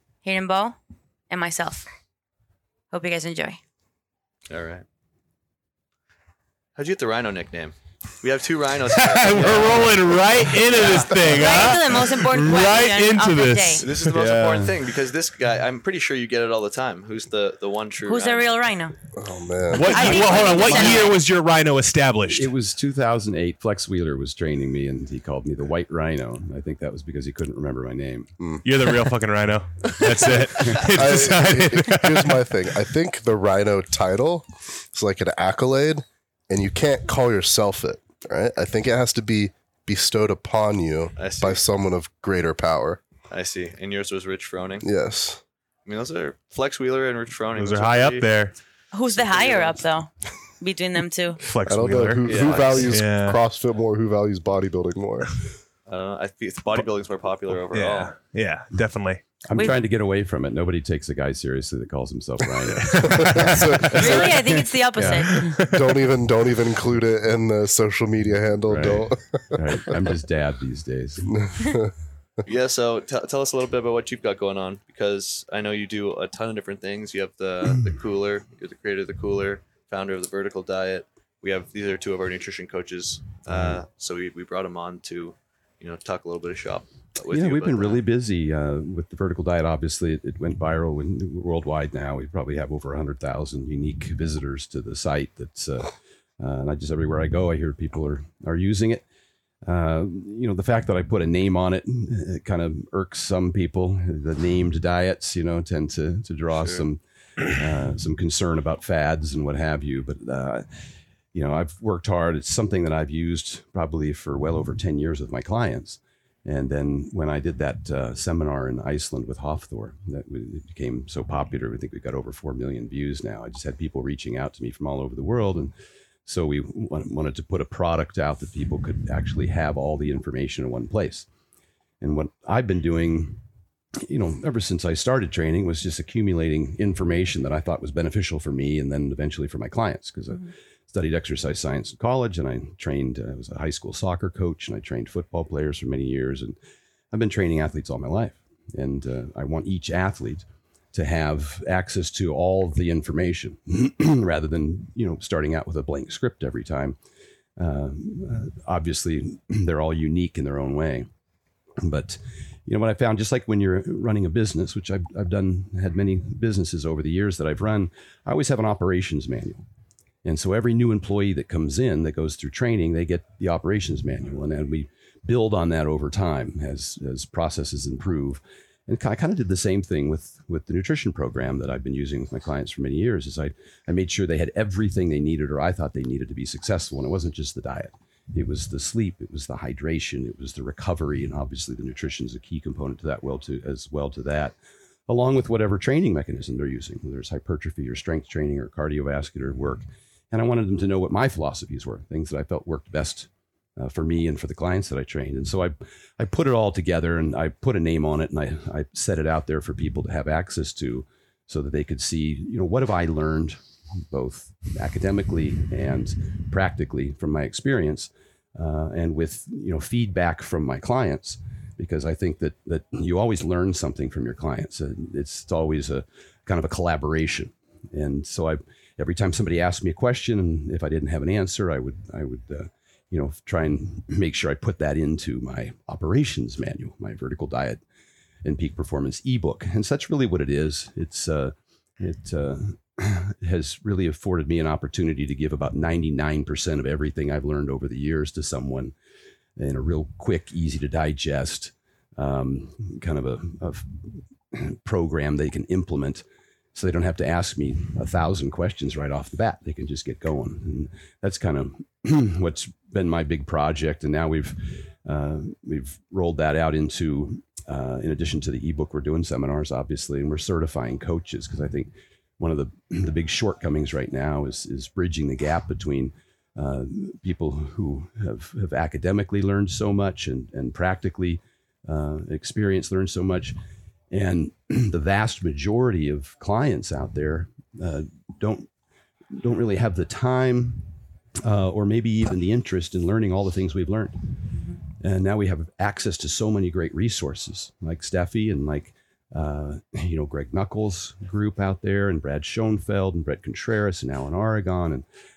Hayden Bowe, and myself. Hope you guys enjoy. All right. How'd you get the Rhino nickname? We have two rhinos. We're rolling right into this thing, Right huh? into the most important Right question into of the this. day. This is the most Yeah. important thing because this guy, I'm pretty sure you get it all the time. Who's the the one true? Who's the rhino? real rhino? Oh man. What, I think well, hold we on. need What to year settle. was your rhino established? It was 2008. Flex Wheeler was training me, and he called me the White Rhino. I think that was because he couldn't remember my name. Mm. You're the real fucking rhino. That's it. It's decided. Here's my thing. I think the Rhino title is like an accolade, and you can't call yourself it. Right? I think it has to be bestowed upon you by someone of greater power. I see. And yours was Rich Froning. Yes. I mean, those are Flex Wheeler and Rich Froning. Those are high up there. Who's the higher up, though, between them two? Flex I don't know Wheeler. who, Yeah. who values Yeah. CrossFit more, who values bodybuilding more. I don't. I think bodybuilding's more popular overall. Yeah, yeah, definitely. I'm We've- trying to get away from it. Nobody takes a guy seriously that calls himself Ryan. Really? I think it's the opposite. don't even don't even include it in the social media handle. Right. Don't. right? I'm just dad these days. Yeah. So t- tell us a little bit about what you've got going on because I know you do a ton of different things. You have the the cooler. You're the creator of the cooler, founder of the Vertical Diet. We have these are two of our nutrition coaches. Uh, so we, we brought them on to, you know, talk a little bit of shop. Yeah, we've been that. really busy uh, with the vertical diet. Obviously, it, it went viral when, worldwide now. We probably have over 100,000 unique visitors to the site. That's uh, uh, not just everywhere I go, I hear people are, are using it. Uh, you know, the fact that I put a name on it, it kind of irks some people. The named diets, you know, tend to, to draw Sure. some uh, some concern about fads and what have you. But uh, you know, I've worked hard. It's something that I've used probably for well over 10 years with my clients. And then when I did that uh, seminar in Iceland with Hafthor, that it became so popular. I think we've got over 4 million views now. I just had people reaching out to me from all over the world. And so we wa- wanted to put a product out that people could actually have all the information in one place. And what I've been doing, you know, ever since I started training was just accumulating information that I thought was beneficial for me and then eventually for my clients because I studied exercise science in college and I trained, I was a high school soccer coach and I trained football players for many years. And I've been training athletes all my life. And uh, I want each athlete to have access to all the information rather than, you know, starting out with a blank script every time. Uh, uh, obviously, they're all unique in their own way. But you know what I found, just like when you're running a business, which I've, I've done, had many businesses over the years that I've run, I always have an operations manual. And so every new employee that comes in that goes through training, they get the operations manual. And then we build on that over time as, as processes improve. And I kind of did the same thing with, with the nutrition program that I've been using with my clients for many years is I, I made sure they had everything they needed or I thought they needed to be successful. And it wasn't just the diet. It was the sleep, it was the hydration, it was the recovery, and obviously the nutrition is a key component to that well to as well to that, along with whatever training mechanism they're using, whether it's hypertrophy or strength training or cardiovascular work. And I wanted them to know what my philosophies were, things that I felt worked best uh, for me and for the clients that I trained. And so I, I put it all together and I put a name on it and I, I set it out there for people to have access to so that they could see, you know, what have I learned both academically and practically from my experience uh, and with, you know, feedback from my clients because I think that, that you always learn something from your clients. It's always a kind of a collaboration. And so I, every time somebody asked me a question and if I didn't have an answer, I would, I would, uh, you know, try and make sure I put that into my operations manual, my vertical diet and peak performance ebook. And so that's really what it is. It's, uh, it uh, has really afforded me an opportunity to give about 99% of everything I've learned over the years to someone in a real quick, easy to digest um, kind of a, a program they can implement so they don't have to ask me a thousand questions right off the bat. They can just get going. And that's kind of what's been my big project. And now we've uh, we've rolled that out into, uh, in addition to the ebook, we're doing seminars, obviously, and we're certifying coaches because I think one of the the big shortcomings right now is is bridging the gap between uh, people who have, have academically learned so much and and practically uh, experienced learned so much, and the vast majority of clients out there uh, don't don't really have the time uh, or maybe even the interest in learning all the things we've learned. And now we have access to so many great resources like Stefi and like, uh, you know, Greg Nuckols group out there and Brad Schoenfeld and Bret Contreras and Alan Aragon. And